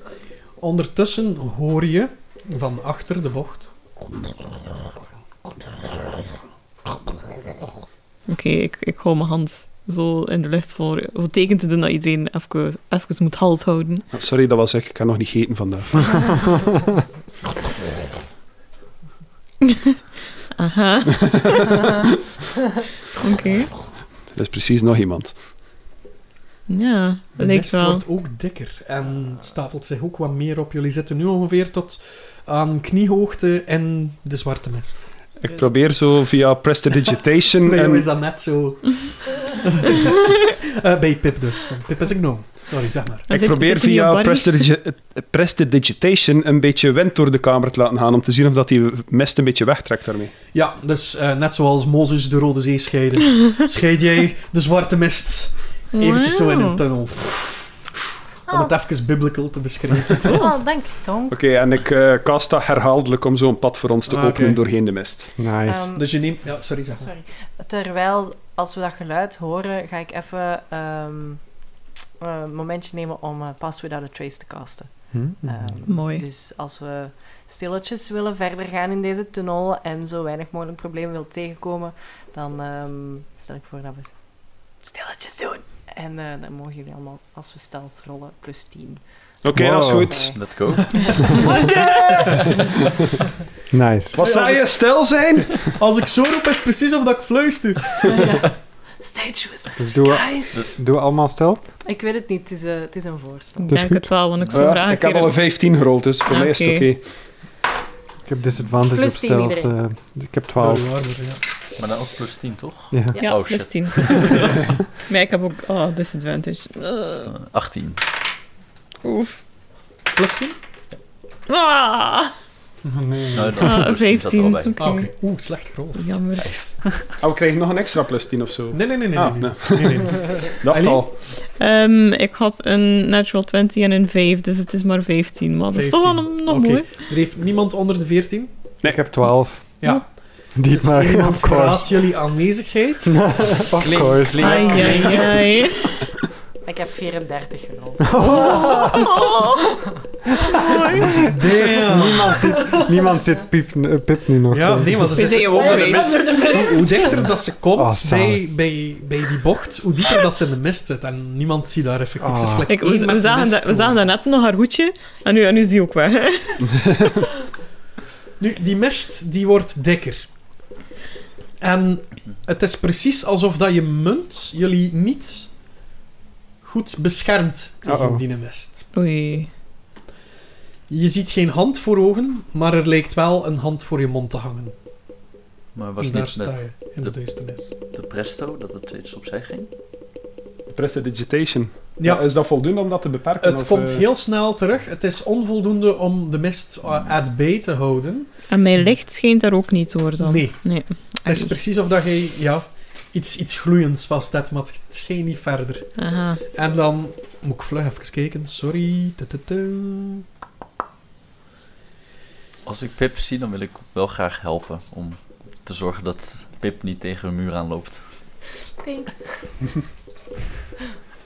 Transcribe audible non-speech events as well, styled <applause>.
Ondertussen hoor je van achter de bocht. Oké, ik, ik hou mijn hand zo in de lucht voor, voor teken te doen dat iedereen even, even moet halt houden. Ah, Sorry, dat was ik. Ik kan nog niet gegeten vandaag. Aha. oké. Er is precies nog iemand. Ja, De dat lijkt mist wel. wordt ook dikker en stapelt zich ook wat meer op. Jullie zitten nu ongeveer tot aan kniehoogte in de zwarte mist. Ik probeer zo via prestidigitation Bij jou is Mm, en... dat net zo. Eh, bij Pip dus. want Pip is een gnome. Sorry, zeg maar. Dan Ik zit- probeer zit je niet op via Barbie? prestidigi- eh, prestidigitation een beetje wind door de kamer te laten gaan om te zien of dat die mist een beetje wegtrekt daarmee. Ja, dus eh, net zoals Mozes de Rode Zee scheiden, scheid jij de zwarte mist eventjes zo in een Wauw. tunnel. Om Oh, het even biblical te beschrijven. oh, dank je, Tonk. Oké, en ik eh cast dat herhaaldelijk om zo'n pad voor ons te Ah, openen oké. doorheen de mist. Nice. Ehm, Dus je neemt... Ja, sorry, zeg maar. Sorry. Terwijl, als we dat geluid horen, ga ik even ehm, eh, een momentje nemen om eh, Pass Without a Trace te casten. Hm? Mhm. Ehm, Mooi. Dus als we stilletjes willen verder gaan in deze tunnel en zo weinig mogelijk problemen wil tegenkomen, dan ehm, stel ik voor dat we stilletjes doen. En eh, dan mogen jullie allemaal, als we stelt rollen, plus 10. Oké, dat is Wow. goed. Let's go. Nice. Wat zei je? Stil <laughs> zijn? Als ik zo roep, is het precies of dat ik fluister. Dus Stage wizards, doen we- Dus, guys! Doen we allemaal stealth? Ik weet het niet, het is, eh, het is een voorstel. Ik Dat is denk goed. het wel, want ik zou Ja, graag een Eh, ik heb keer- al een 15 gerold, dus voor Ah, mij is het oké. oké. Ik heb disadvantage Plus op tien stealth. iedereen. eh, ik heb Door 12. je armen, ja. Maar dan ook plus 10, toch? Ja. Ja. Ja, Oh, plus shit. 10. maar ik heb ook oh, disadvantage. Eh, Eh, 18. oef. Plus 10? Ah, Nou, dan Ah, plus 10 zat er 15. al bij. Oké. Ah, oké. Oeh, slecht gerold. Jammer. Oh, we krijgen nog een extra plus 10 of zo. Nee, nee, nee, nee. Ah, nee, nee. nee, nee, <laughs> nee. Dacht Eileen? al. Ehm, ik had een natural 20 en een 5, dus het is maar 15. Maar dat is toch wel nog Oké. mooi. Er heeft niemand onder de 14. Ik heb 12. Ja. Die Dus maar. iemand Of course. verraadt jullie <laughs> aanwezigheid. Of course. Ai, ai, ai. Ik heb 34 gerold. Oh. <laughs> Damn. <laughs> Niemand zit, niemand zit piep, eh, Pip nu nog. Ja, eh. nee, maar ze We zitten zijn gewoon onder de mist. dus- Hoe dichter dat ze komt Oh, zalig. bij, bij, bij die bocht, hoe dieper dat ze in de mist zit. En niemand ziet daar effectief. Ze is Ah. gelijk Kijk, één we, met we, de zagen mist dat, we gewoon. zagen daarnet nog haar hoedje en nu, en nu is die ook weg. hè. Nu, die mist die wordt dikker. En het is precies alsof dat je munt jullie niet goed beschermt tegen Uh-oh. die mist. Oei. Je ziet geen hand voor ogen, maar er lijkt wel een hand voor je mond te hangen. Maar was En daar niet sta de, je, in de duisternis. de presto dat het iets opzij ging? Prestidigitation. Ja, Is dat voldoende om dat te beperken? het of, komt eh, heel snel terug. Het is onvoldoende om de mist eh, at bay te houden. En mijn licht schijnt daar ook niet door dan. Nee, Nee. het is precies of dat je ja, iets, iets gloeiends vast hebt, maar het scheen niet verder. Aha. En dan moet ik vlug even kijken. Sorry. Tututu. Als ik Pip zie, dan wil ik wel graag helpen om te zorgen dat Pip niet tegen een muur aanloopt. Thanks.